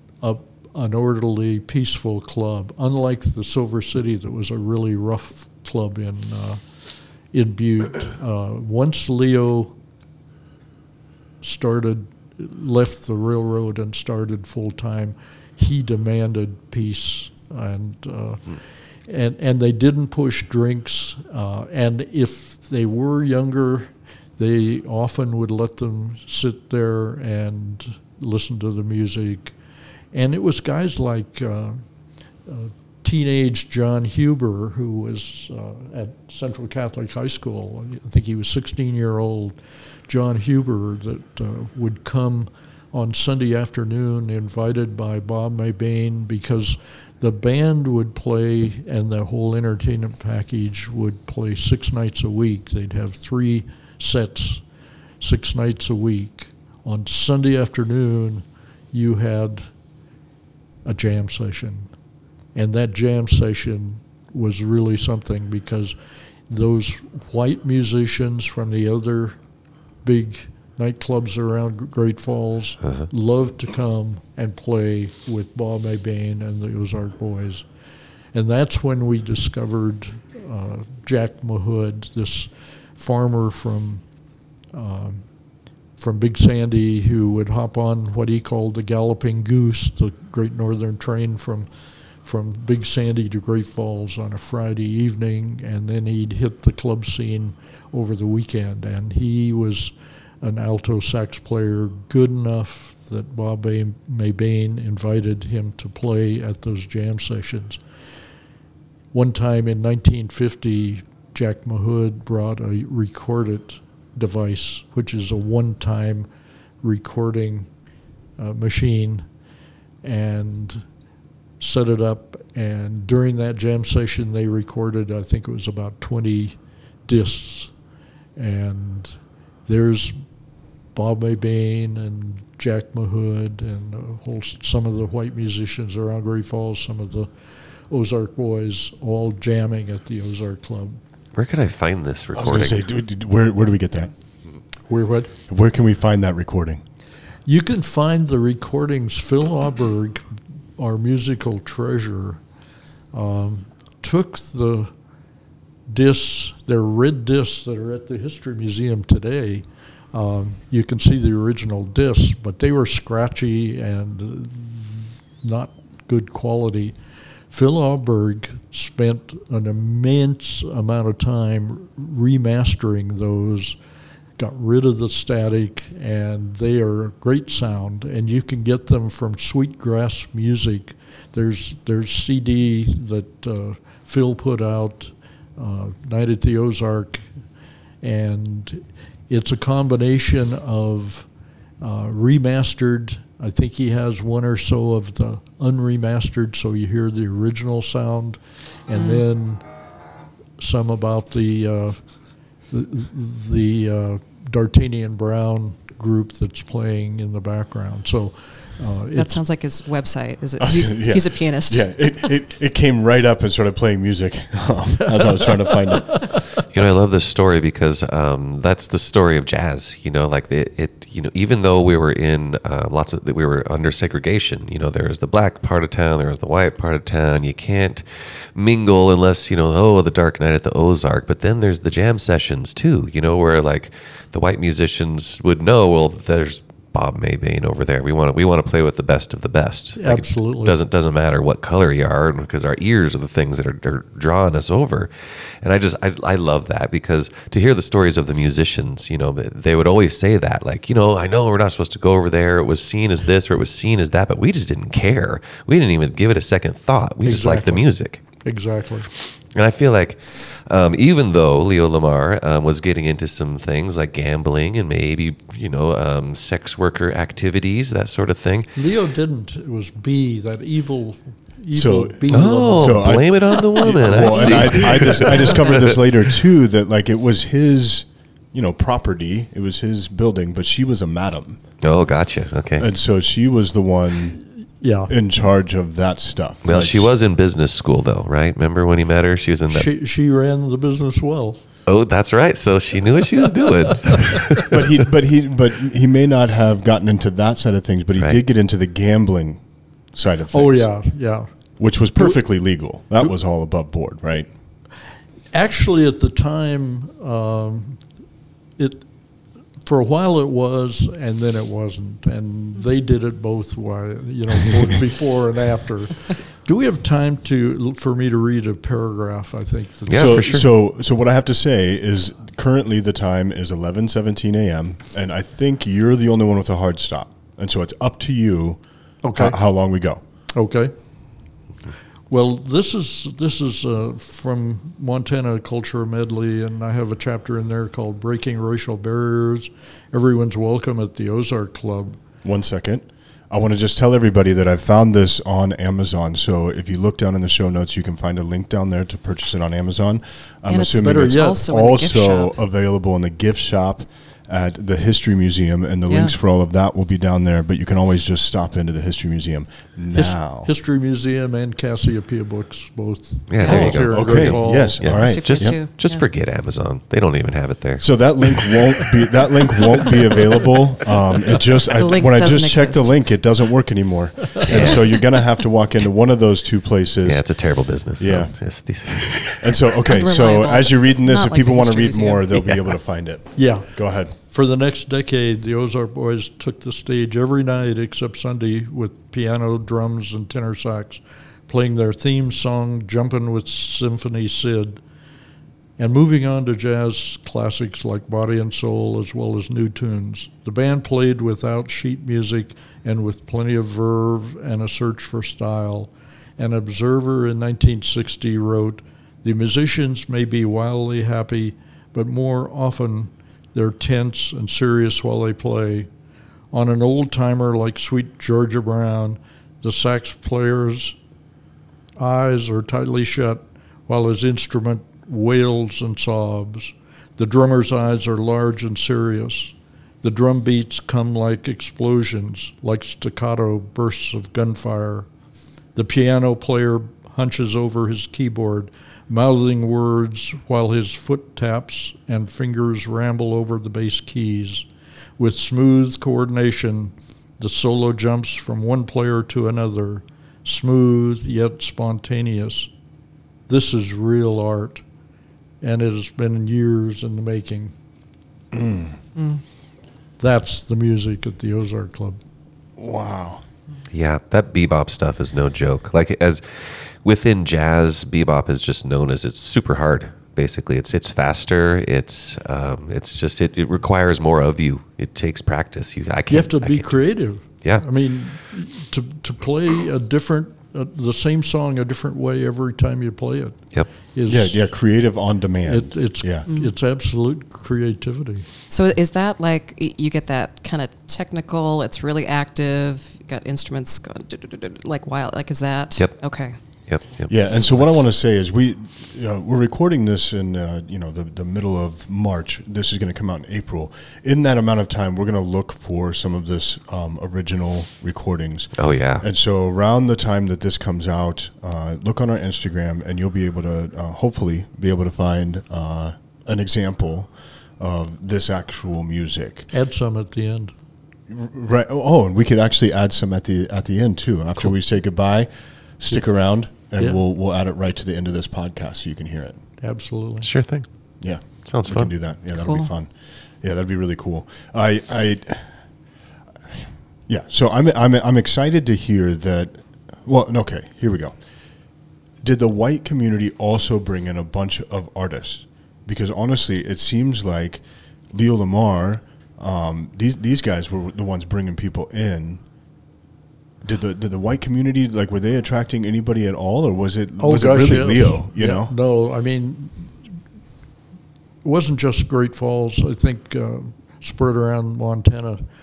a, an orderly, peaceful club, unlike the Silver City, that was a really rough club in uh, in Butte. Uh, once Leo started, left the railroad and started full time, he demanded peace and. Uh, and, and they didn't push drinks, uh, and if they were younger, they often would let them sit there and listen to the music. And it was guys like uh, uh, teenage John Huber, who was uh, at Central Catholic High School. I think he was 16 year old John Huber that uh, would come on Sunday afternoon, invited by Bob Mabane, because the band would play and the whole entertainment package would play six nights a week. They'd have three sets, six nights a week. On Sunday afternoon, you had a jam session. And that jam session was really something because those white musicians from the other big nightclubs around Great Falls loved to come and play with Bob Mabane and the Ozark Boys. And that's when we discovered uh, Jack Mahood, this farmer from um, from Big Sandy who would hop on what he called the Galloping Goose, the Great Northern train from from Big Sandy to Great Falls on a Friday evening, and then he'd hit the club scene over the weekend. And he was an alto sax player good enough that Bob May- Mabane invited him to play at those jam sessions. One time in 1950, Jack Mahood brought a recorded device, which is a one time recording uh, machine, and set it up, and during that jam session, they recorded, I think it was about 20 discs. And there's Bob Mabane and Jack Mahood and whole, some of the white musicians around Great Falls, some of the Ozark boys, all jamming at the Ozark Club. Where could I find this recording? I was recording? going to say, do- do- where, where do we get that? Where what? Where can we find that recording? You can find the recordings. Phil Aaberg, our musical treasure, um, took the discs, they're red discs that are at the History Museum today. Um, you can see the original discs, but they were scratchy and uh, not good quality. Phil Aaberg spent an immense amount of time remastering those, got rid of the static, and they are great sound. And you can get them from Sweetgrass Music. There's there's CD that uh, Phil put out, Night at the Ozark, and it's a combination of uh, remastered. I think he has one or so of the unremastered, so you hear the original sound, and then some about the uh, the, the uh, D'Artagnan Brown group that's playing in the background. So uh, That sounds like his website. Is it? He's, gonna- yeah. he's a pianist. Yeah, it, it, it came right up and started playing music um, as I was trying to find it. You know, I love this story because um, that's the story of jazz. You know, like it, it you know, even though we were in uh, lots of, we were under segregation. You know, there was the black part of town, there was the white part of town. You can't mingle unless you know, oh, the Dark Night at the Ozark. But then there's the jam sessions too. You know, where like the white musicians would know, well, there's Bob Mabane over there. We want to we want to play with the best of the best. Like, it Absolutely. doesn't doesn't matter what color you are because our ears are the things that are, are drawing us over. And I just I, I love that because to hear the stories of the musicians, you know, they would always say that like, you know, I know we're not supposed to go over there. It was seen as this or it was seen as that, but we just didn't care. We didn't even give it a second thought. We just liked the music. Exactly. And I feel like, um, even though Leo Lamar um, was getting into some things like gambling and maybe you know um, sex worker activities, that sort of thing. Leo didn't. It was B, that evil, So- evil B. Oh, So I- blame it on the woman. Well, I and. I, I, dis- I discovered this later too that like it was his, you know, property. It was his building, but she was a madam, oh, gotcha. Okay. and so she was the one yeah. in charge of that stuff. Well, Like, she was in business school, though, right? Remember when he met her? She was in that. She, she ran the business well. oh, that's right. So she knew what she was doing. but he, but he, but he may not have gotten into that side of things, but he Right. did get into the gambling side of things. Oh, yeah, yeah. which was perfectly legal. That was all above board, right? Actually, at the time, um, it for a while it was, and then it wasn't, and they did it both way, you know, both before and after. Do we have time to for me to read a paragraph? I think. that's- Yeah, so, for sure. So, so what I have to say is currently the time is eleven seventeen a.m. and I think you're the only one with a hard stop, and so it's up to you. Okay. How, how long we go? Okay. Well, this is this is uh, from Montana Culture Medley, and I have a chapter in there called "Breaking Racial Barriers." Everyone's welcome at the Ozark Club. One second. I want to just tell everybody that I found this on Amazon. So if you look down in the show notes, you can find a link down there to purchase it on Amazon. I'm And it's assuming better it's yet, also in also available in the gift shop at the History Museum, and the Yeah. links for all of that will be down there. But you can always just stop into the History Museum His- now. History Museum and Cassiopeia Books both. Yeah, there you go. here Okay, Great yes, Yeah. all right. Super Just, too. just Yeah. forget Amazon. They don't even have it there. So that link won't be that link won't be available. Um, it just I, when I doesn't just checked the link, it doesn't work anymore, and so you're gonna have to walk into one of those two places. Yeah, it's a terrible business. Yeah. So just these, And so, okay, so as you're reading this, Not if like people want to read Museum. more, they'll be able to find it. Yeah. Go ahead. For the next decade, the Ozark Boys took the stage every night except Sunday with piano, drums, and tenor sax, playing their theme song, Jumpin' with Symphony Sid, and moving on to jazz classics like Body and Soul as well as new tunes. The band played without sheet music and with plenty of verve and a search for style. An observer in 1960 wrote, The musicians may be wildly happy, but more often they're tense and serious while they play. On an old timer like Sweet Georgia Brown, the sax players eyes are tightly shut while his instrument wails and sobs. The drummer's eyes are large and serious. The drum beats come like explosions, like staccato bursts of gunfire. The piano player hunches over his keyboard, mouthing words while his foot taps and fingers ramble over the bass keys. With smooth coordination, the solo jumps from one player to another, smooth yet spontaneous. This is real art, and it has been years in the making. Mm. Mm. That's the music at the Ozark Club. Wow. Yeah, that bebop stuff is no joke. Like as within jazz, bebop is just known as it's super hard. Basically, it's it's faster. It's um, it's just it, it requires more of you. It takes practice. You I can't. You have to I be can't creative. Yeah. I mean, to to play a different, uh, the same song a different way every time you play it Yep. is Yeah, yeah, creative on demand. It, it's yeah. it's absolute creativity. So is that like you get that kind of technical? It's really active. You got instruments going like wild. Like is that? Yep. Okay. Yep. Yep. Yeah, and so what I want to say is we uh, we're recording this in uh, you know the the middle of March. This is going to come out in April. In that amount of time, we're going to look for some of this um, original recordings. Oh yeah. And so around the time that this comes out, uh, look on our Instagram, and you'll be able to uh, hopefully be able to find uh, an example of this actual music. Add some at the end. Right. Oh, and we could actually add some at the at the end too. After we say goodbye, stick around, and Yeah. we'll we'll add it right to the end of this podcast so you can hear it. Absolutely. Sure thing. Yeah, Sounds we fun. can do that. Yeah, that'll be fun. Yeah, that'd be really cool. I I yeah. So I'm I'm I'm excited to hear that. Well, okay, here we go. Did the white community also bring in a bunch of artists? Because honestly, it seems like Leo Lamar, um, these these guys were the ones bringing people in. Did the did the white community like were they attracting anybody at all, or was it was it really yes. Leo? You Yeah. know, No, I mean, it wasn't just Great Falls. I think uh, spread around Montana,